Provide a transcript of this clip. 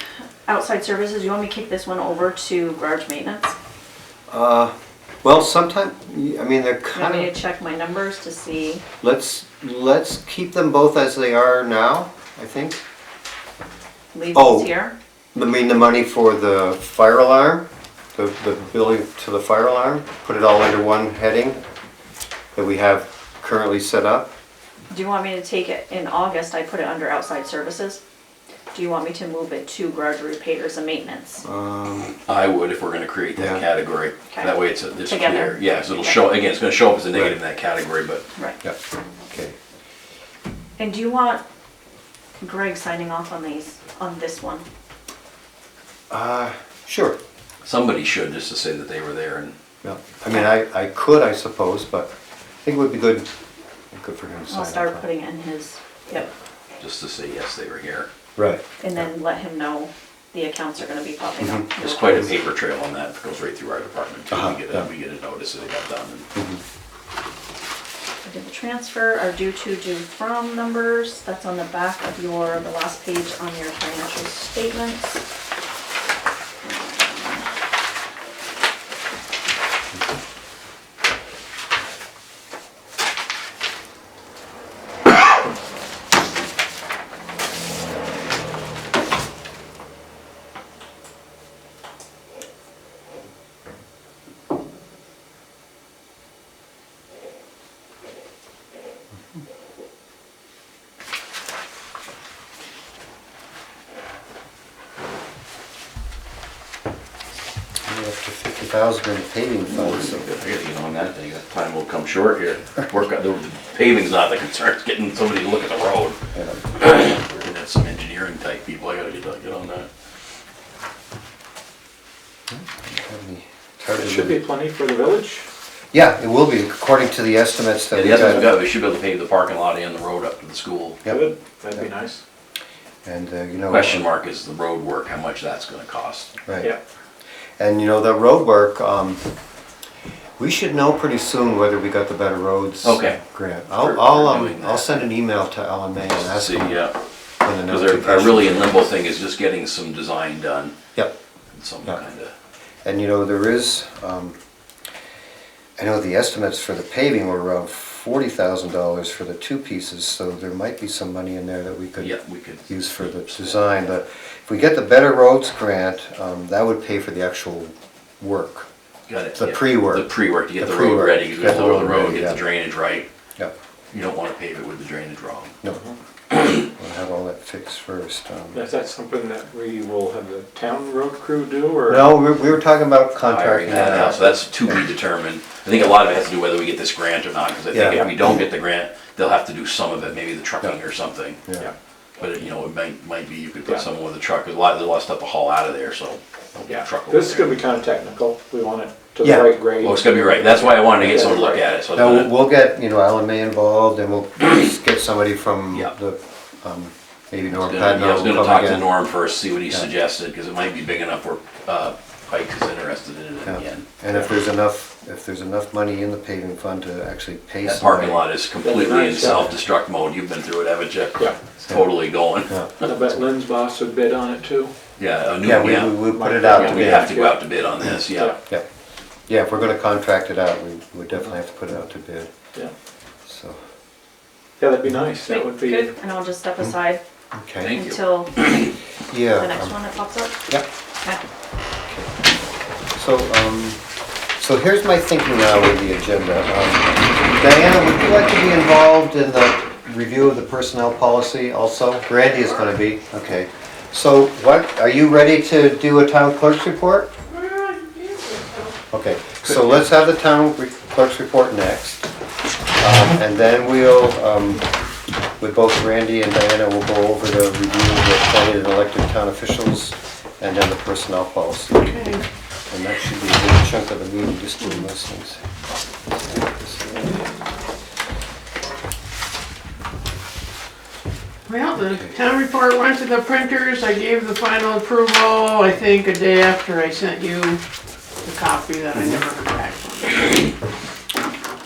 outside services, you want me to kick this one over to garage maintenance? Uh, well, sometime, I mean, they're You want me kind to of, check my numbers to see? let's, let's keep them both as they are now, I think. Leave Oh. this here? I mean, the money for the fire alarm, the, the billing to the fire alarm, put it all under one heading that we have currently set up. Do you want me to take it, in August, I put it under outside services? Do you want me to move it to garage repairs and maintenance? Um, I would if we're gonna create that Yeah. category. Okay. That way it's, a- it's Together. clear. Yeah, so it'll Okay. show, again, it's gonna show up as a negative in that category, but Right. yeah, okay. And do you want Greg signing off on these, on this one? Uh, sure, somebody should, just to say that they were there and, yeah. I mean, I, I could, I suppose, but I think it would be good, good for him to sign. I'll off start on. putting it in his, yep, just to say, yes, they were here. Right. and then let him know the accounts are gonna be popping up. Mm-hmm. There's quite a paper trail on that, that goes right through our department too. Uh-huh, We get yeah. a, we get a notice that it got done. and- I did the transfer, our due to, due from numbers, that's on the back of your, the last page on your financial statements. We're Up to fifty thousand in paving I funds, so. gotta get on that thing, that time will come short here. Work on, the paving's not the concern, it's getting somebody to look at the road. yeah. That's some engineering type people, I gotta get, get on that. Have any- tired It of should the- be plenty for the village. Yeah, it will be, according to the estimates that Yeah, we the others got. we got, we should be able to pave the parking lot and the road up to the school. Yep. Good. That'd be nice. And, uh, you know. Question mark is the road work, how much that's gonna cost. Right, Yeah. and you know, the road work, um, we should know pretty soon whether we got the Better Roads. Okay. Grant. For- I'll, for I'll, um, doing that. I'll send an email to Alan May and ask See, him. yeah, when the cause our, our notification- really in limbo thing is just getting some design done, Yep, some Yeah. kinda, and you know, there is, um, I know the estimates for the paving were around forty thousand dollars for the two pieces, so there might be some money in there that we could. yeah, we could. use for the design, but if we get the Better Roads grant, um, that would pay for the actual work. Got it. The yeah. pre-work. The pre-work, to get The the road pre-work, ready, you get gotta the lower the road road, ready, get the yeah. drainage right. Yep, You don't wanna pave it with the drainage wrong. no. Mm-hmm. We'll have all that fixed first. um. Is that something that we will have the town road crew do or? No, we we were talking about hiring contracting that that out, so out. that's to be determined. I think a lot of it has to do whether we get this grant or not, because I think Yeah. if we don't get the grant, they'll have to do some of it, maybe the trucking or something. Yeah. But, it- you know, it might, might be you could put Yeah. someone with a truck, 'cause a lot, there's a lot of stuff to haul out of there, so. don't Yeah. truck over This is there. gonna be kinda technical. We want it to Yeah. the right grade. Well, it's gonna be right, that's why I wanted to get someone to look at it, so. it's Now, not- we'll- we'll get, you know, Alan May involved and we'll get somebody from Yeah. the, um, maybe I Norm was gonna- Patton yeah, I was will gonna come talk to again. Norm first, see what he suggested, because it might be big enough where, uh, Pike is interested in it Yeah. again. And if there's enough, if there's enough money in the paving fund to actually pay That somebody. parking lot is completely in nice, yeah. self-destruct mode, you've been through it, haven't you? Yeah. It's totally going. Yeah. I bet Lynn's boss would bid on it too. Yeah, a new, Yeah, we, yeah. we- we put it out Yeah, to we bid. have to go out to bid on this, yeah. Yeah, yeah, if we're gonna contract it out, we would definitely have to put it out to bid, Yeah. so, Yeah, that'd be nice. That would be, Good, and I'll just step aside okay. Mm-hmm. Thank you. until the Yeah. next um, one that pops up. Yep, Okay. so, um, so here's my thinking now with the agenda. Um, Diana, would you like to be involved in the review of the personnel policy also? Randy is gonna be, okay. So what, are you ready to do a town clerk's report? Okay, so let's have the town re- clerk's report next. Um, And then we'll, um, with both Randy and Diana, we'll go over the review of the appointed and elected town officials and then the personnel policy. And that should be a good chunk of the meeting, just doing those things. Well, the town report went to the printers, I gave the final approval, I think a day after I sent you the copy that I never heard back from.